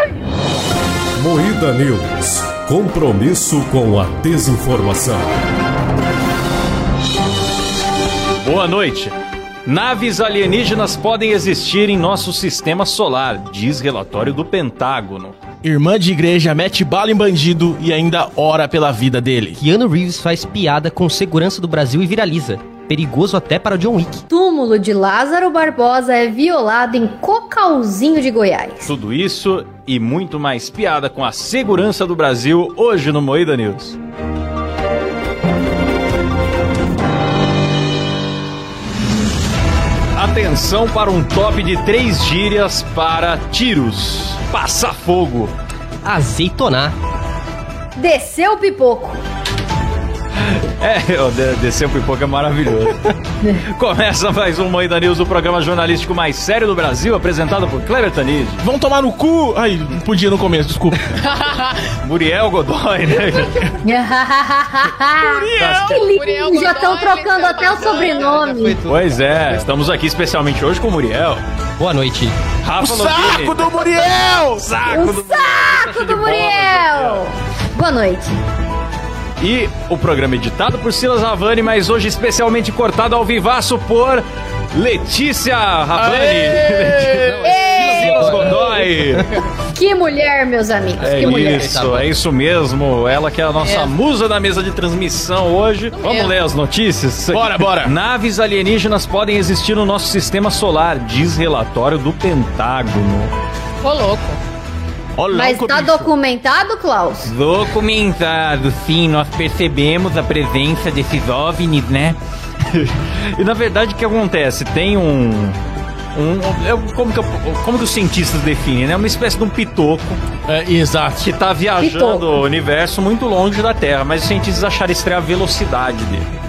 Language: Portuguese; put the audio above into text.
Moída News. Compromisso com a desinformação. Boa noite. Naves alienígenas podem existir em nosso sistema solar, diz relatório do Pentágono. Irmã de igreja mete bala em bandido e ainda ora pela vida dele. Keanu Reeves faz piada com segurança do Brasil e viraliza. Perigoso até para John Wick. Túmulo de Lázaro Barbosa é violado em Cocalzinho de Goiás. Tudo isso e muito mais piada com a segurança do Brasil hoje no Moída News. Atenção para um top de três gírias para tiros. Passa fogo. Azeitonar. Desceu o pipoco. É, o de- descer o pipoca é maravilhoso. Começa mais um Moída News, o programa jornalístico mais sério do Brasil, apresentado por Kleber Tanid, Vão tomar no cu. Ai, não podia no começo, desculpa. Muriel Godoy, né? Que lindo, Muriel Godoy, tá Já estão trocando Liceu até o Pagano, sobrenome. Pois é, estamos aqui especialmente hoje com o Muriel. Boa noite. Rafa o Longini. saco do Muriel! Saco! O saco do Muriel. Boa noite. E o programa editado por Silas Havani, mas hoje especialmente cortado ao vivaço por Letícia Havani. Silas Godoy. Que mulher, meus amigos. É que mulher. tá isso, é isso mesmo. Ela que é a nossa musa da mesa de transmissão hoje. É. Vamos mesmo. ler as notícias? Bora, bora. Naves alienígenas podem existir no nosso sistema solar, diz relatório do Pentágono. Ô, louco. Olha Mas tá documentado, Klaus? Documentado, sim, nós percebemos a presença desses OVNIs, né? e na verdade o que acontece? Tem um. um eu- como, que eu- como que os cientistas definem, né? Uma espécie de um pitoco É, exato. que tá viajando Pitoco. o universo muito longe da Terra, mas os cientistas acharam estranha a velocidade dele.